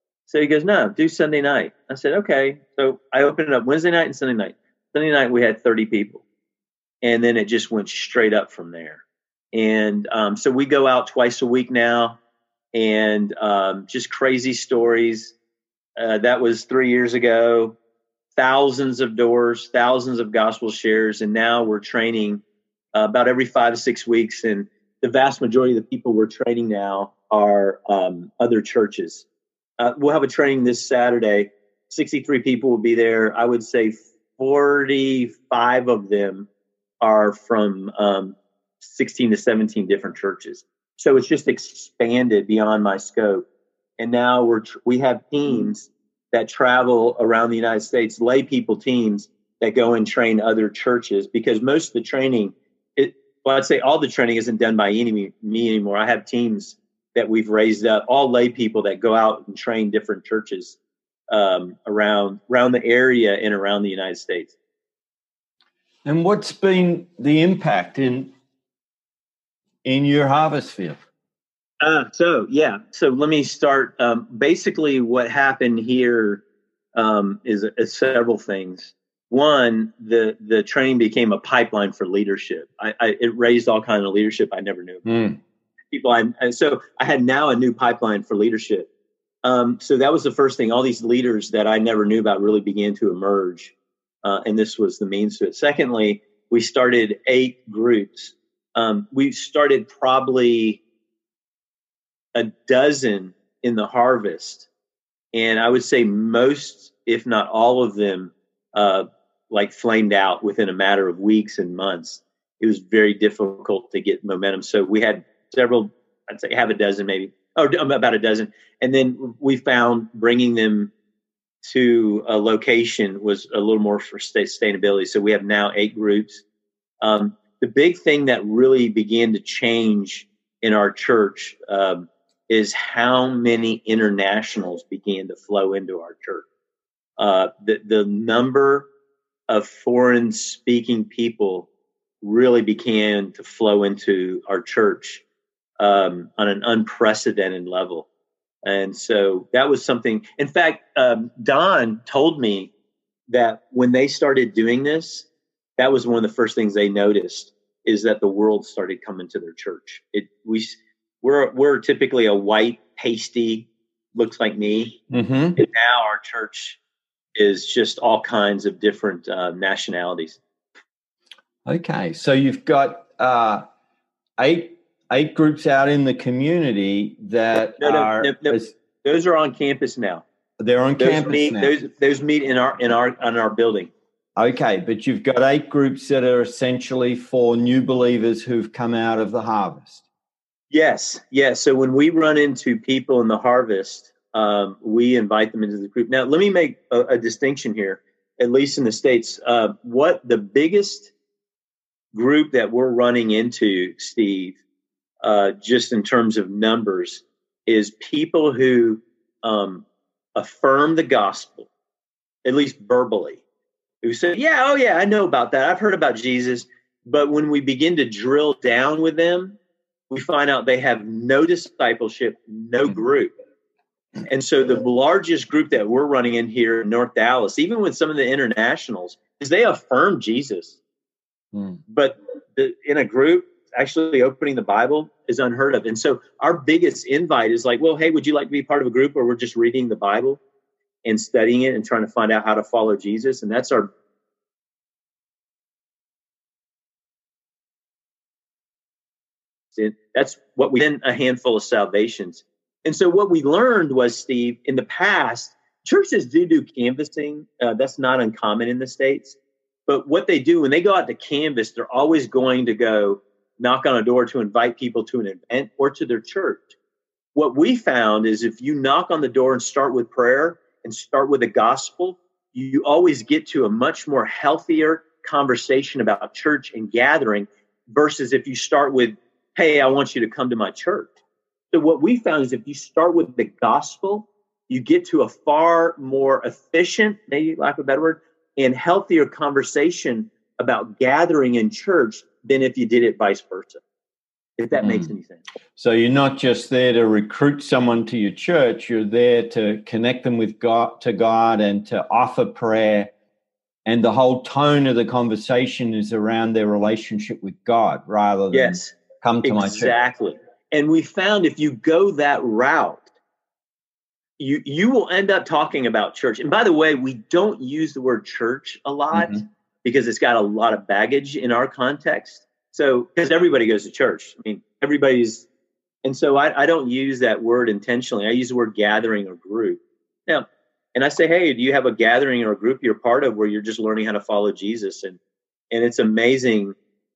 So he goes, no, do Sunday night. I said, okay. So I opened it up Wednesday night and Sunday night. Sunday night, we had 30 people. And then it just went straight up from there. And um, so we go out twice a week now and um, just crazy stories. Uh, that was three years ago. Thousands of doors, thousands of gospel shares. And now we're training uh, about every five to six weeks. And the vast majority of the people we're training now are um, other churches. Uh, we'll have a training this Saturday. 63 people will be there. I would say 45 of them are from um, 16 to 17 different churches. So it's just expanded beyond my scope. And now we're we have teams that travel around the United States, lay people teams that go and train other churches because most of the training, it, well, I'd say all the training isn't done by any me anymore. I have teams that we've raised up, all lay people that go out and train different churches um, around around the area and around the United States. And what's been the impact in in your harvest field? Uh, so yeah, so let me start. Um, basically, what happened here um, is, is, several things. One, the the training became a pipeline for leadership. I, I it raised all kind of leadership I never knew. Mm. People, I so I had now a new pipeline for leadership. Um, so that was the first thing. All these leaders that I never knew about really began to emerge, uh, and this was the means to it. Secondly, we started eight groups. Um, we started probably a dozen in the harvest, and I would say most, if not all of them, uh, like flamed out within a matter of weeks and months. It was very difficult to get momentum. So we had several, I'd say half a dozen maybe or about a dozen. And then we found bringing them to a location was a little more for sustainability. So we have now eight groups. Um, the big thing that really began to change in our church um, is how many internationals began to flow into our church. Uh, the, the number of foreign speaking people really began to flow into our church um, on an unprecedented level. And so that was something. In fact, um, Don told me that when they started doing this, that was one of the first things they noticed is that the world started coming to their church. It we we're we're typically a white pasty looks like me, mm-hmm. and now our church is just all kinds of different uh, nationalities. Okay, so you've got uh, eight eight groups out in the community that no, no, are no, those are on campus now. They're on those campus meet, now. Those, those meet in our in our in our building. Okay, but you've got eight groups that are essentially for new believers who've come out of the harvest. Yes, yes. So when we run into people in the harvest, um, we invite them into the group. Now, let me make a, a distinction here, at least in the states. Uh, what the biggest group that we're running into, Steve, uh, just in terms of numbers, is people who um, affirm the gospel, at least verbally, who say, Yeah, oh, yeah, I know about that. I've heard about Jesus. But when we begin to drill down with them, we find out they have no discipleship, no mm-hmm. group. And so the largest group that we're running in here in North Dallas, even with some of the internationals, is they affirm Jesus. Mm. But the, in a group, actually opening the Bible is unheard of. And so our biggest invite is like, well, hey, would you like to be part of a group where we're just reading the Bible and studying it and trying to find out how to follow Jesus? And that's our that's what we then a handful of salvations. And so what we learned was, Steve, in the past, churches do do canvassing. Uh, that's not uncommon in the states. But what they do when they go out to canvass, they're always going to go, knock on a door to invite people to an event or to their church. What we found is if you knock on the door and start with prayer and start with the gospel, you always get to a much more healthier conversation about church and gathering versus if you start with hey, I want you to come to my church. So what we found is if you start with the gospel, you get to a far more efficient, maybe lack of a better word, and healthier conversation about gathering in church than if you did it vice versa. If that mm. makes any sense. So you're not just there to recruit someone to your church, you're there to connect them with God to God and to offer prayer. And the whole tone of the conversation is around their relationship with God rather than yes, come to exactly. my church. Exactly. And we found if you go that route, you you will end up talking about church. And by the way, we don't use the word church a lot mm-hmm. because it's got a lot of baggage in our context. So because everybody goes to church. I mean, everybody's and so I, I don't use that word intentionally. I use the word gathering or group. Now, and I say, hey, do you have a gathering or a group you're part of where you're just learning how to follow Jesus? And and it's amazing